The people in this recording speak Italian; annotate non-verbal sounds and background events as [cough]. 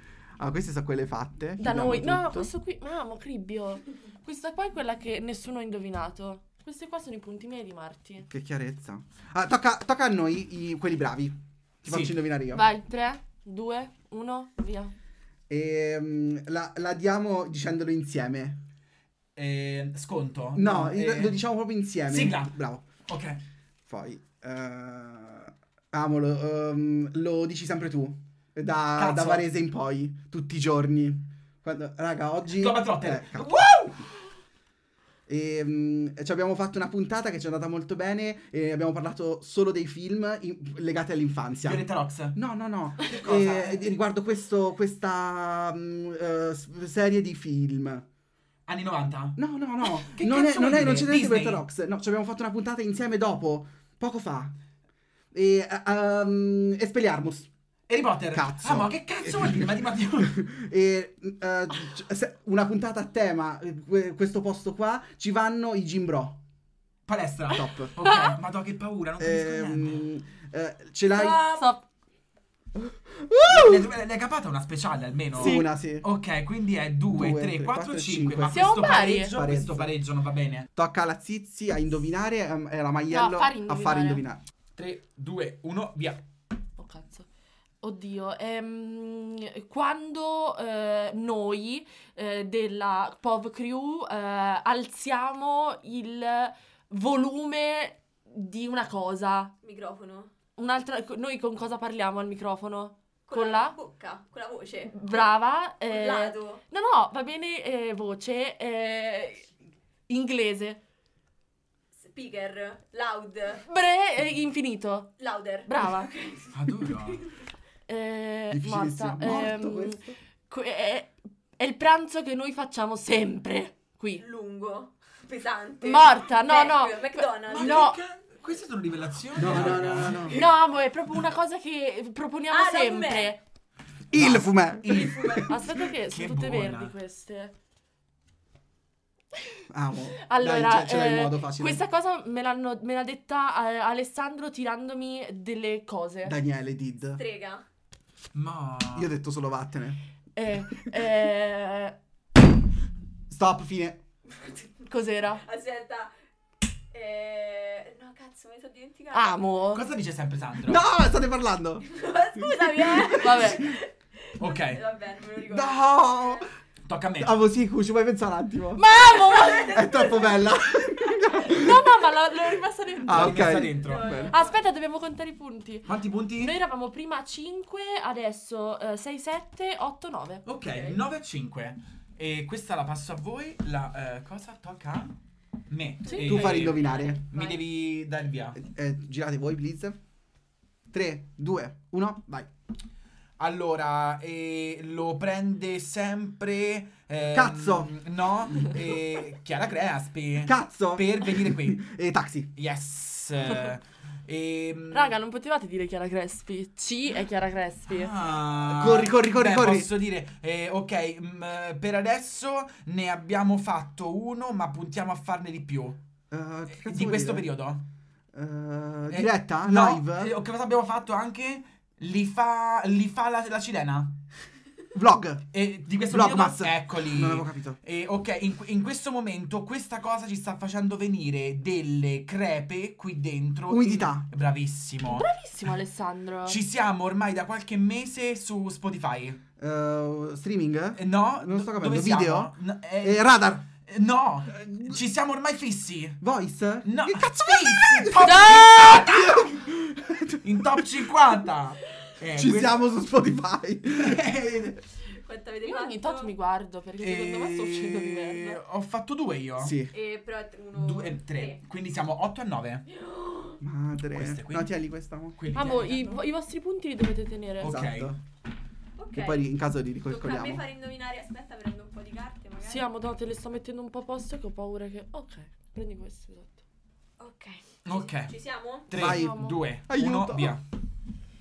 ah, queste sono quelle fatte. Da Chiudiamo noi. No, tutto. questo qui. Mamma, cribbio. Questa qua è quella che nessuno ha indovinato. Questi qua sono i punti miei di Marti. Che chiarezza. Ah, tocca, tocca a noi, i- quelli bravi. Ti Sì. faccio indovinare io. Vai, 3, 2, 1, via. Ehm, la, la diamo dicendolo insieme. Eh, sconto? No, il- eh, lo diciamo proprio insieme. sigla. Bravo. Ok. Poi. eh, amolo, ehm, lo dici sempre tu. Da, Cazzo. da Varese in poi, tutti i giorni. Quando- raga, oggi. Globetrotter. Eh, cazzo. Wow! Ehm, ci abbiamo fatto una puntata che ci è andata molto bene. E abbiamo parlato solo dei film in- legati all'infanzia. Violetta Rox. No, no, no. cosa? Eh, riguardo questo, questa mm, eh, s- serie di film. Anni 90. No, no, no. Che non, è, cazzo non, vuol è, non c'è dire? niente Disney? Beta Rocks. No, ci abbiamo fatto una puntata insieme dopo, poco fa. E, um, Expelliarmus. Harry Potter. Cazzo. Ah, ma che cazzo vuol dire? Ma di ma di- [laughs] E, eh, c- se- una puntata a tema, eh, que- questo posto qua, ci vanno i Gimbro. Palestra. Top. Ok, madò che paura, non capisco niente. Ehm, eh, ce l'hai? Stop. L'hai- L'hai capata una speciale almeno? Una, uh! sì. Ok, quindi è 2, Due, 3, tre, 4, quattro, 5. cinque. Ma Siamo questo pari. pareggio, Pareggio. questo pareggio non va bene. Tocca alla Zizi a indovinare, ehm, e alla Maiello No, a far a far indovinare. indovinare. 3, 2, 1, via. Oh cazzo. Oddio, ehm, quando eh, noi eh, della POV Crew eh, alziamo il volume di una cosa, Microfono. un'altra, noi con cosa parliamo al microfono? Con, Con la, la? bocca, con la voce. Brava. Con eh, lato. no, no, va bene eh, voce eh, inglese. Speaker. Loud. Bre, eh, infinito. Louder. [laughs] Brava. Ma [laughs] duro. Eh, Difficilissimo. Marta, Morto ehm, questo. que- è, è il pranzo che noi facciamo sempre qui. Lungo. Pesante. Morta, no, Mac, no. McDonald's. No. Queste sono rivelazioni. No, no, no, raga. no, no. No, amore, è proprio una cosa che proponiamo Ah, no, sempre. Il fumè. Il- Aspetta che sono Che tutte buona. verdi queste. Amo. Allora, Dai, ce, ce l'hai in eh, modo facile. questa cosa me, l'hanno- me l'ha detta eh, Alessandro tirandomi delle cose. Daniele did. Strega. [laughs] Ma... Io ho detto solo vattene. Eh, eh, Stop, fine. cos'era? Aspetta. Eh, no, cazzo, mi sono dimenticata. Amo. Cosa [laughs] dice sempre Sandro? No, state parlando. [laughs] Scusami, eh. Vabbè. Ok. Vabbè, non me lo ricordo. No. Ah, Tocca a me. Amo Siku, ci puoi pensare un attimo? Ma amo! ma- È troppo bella. No, no, ma l'ho, l'ho rimasta dentro. Ah, L'ho ok. rimessa dentro. Bene. Aspetta, dobbiamo contare i punti. Quanti punti? Noi eravamo eh, prima a 5, adesso 6, 7, 8, 9. Ok, 9 a 5. E questa la passo a voi. La eh, cosa tocca a me. Sì. E- Tu fai indovinare. Mi Vai. devi dar il via. Eh, eh, girate voi, please. 3, 2, 1, vai. Allora, eh, lo prende sempre. ehm, Cazzo! No, eh, Chiara Crespi. Cazzo! Per venire qui. e taxi. Yes. [laughs] eh, ehm, Raga, non potevate dire Chiara Crespi. C è Chiara Crespi. Ah, Corri, corri, corri, beh, corri. Posso dire, eh, ok, mm, eh, per adesso ne abbiamo fatto uno, ma puntiamo a farne di più. Eh, che cazzo di vuol questo dire? periodo? Eh, Eh, diretta? no, Live? eh, che cosa abbiamo fatto anche? Li fa, li fa la, la cilena. Vlog? Eh, di questo Vlogmas. periodo, eccoli. Non avevo capito. Eh, ok, in, in questo momento questa cosa ci sta facendo venire delle crepe qui dentro. Umidità. In- Bravissimo. Bravissimo Alessandro. Ci siamo ormai da qualche mese su Spotify. Eh, streaming? Eh, No, Non sto do- capendo. dove siamo? Video? No, eh, Eh, radar? eh, no, ci siamo ormai fissi. Voice? No, Che cazzo fissi, top 50! In top 50. Eh, Ci que- siamo su Spotify. Eh. Quanto avete Io fatto? ogni tot mi guardo perché secondo me sto uscendo di Eh, merda. Ho fatto due io. sì. Eh, però è uno... Due e tre. Quindi siamo 8 a 9. Madre. Queste qui. No, tieni questa. mo. Amo, i, vo- i vostri punti li dovete tenere. Ok. Esatto. Ok. Che poi in caso li Tocca a me ricordiamo. fare indovinare. Aspetta, prendo un po' di carte magari. Sì, amo, no, te le sto mettendo un po' a posto che ho paura che... Ok, prendi questo, esatto. Ok. Ok. Ci siamo? 3, Vai. 2, 1, Aiuto. via.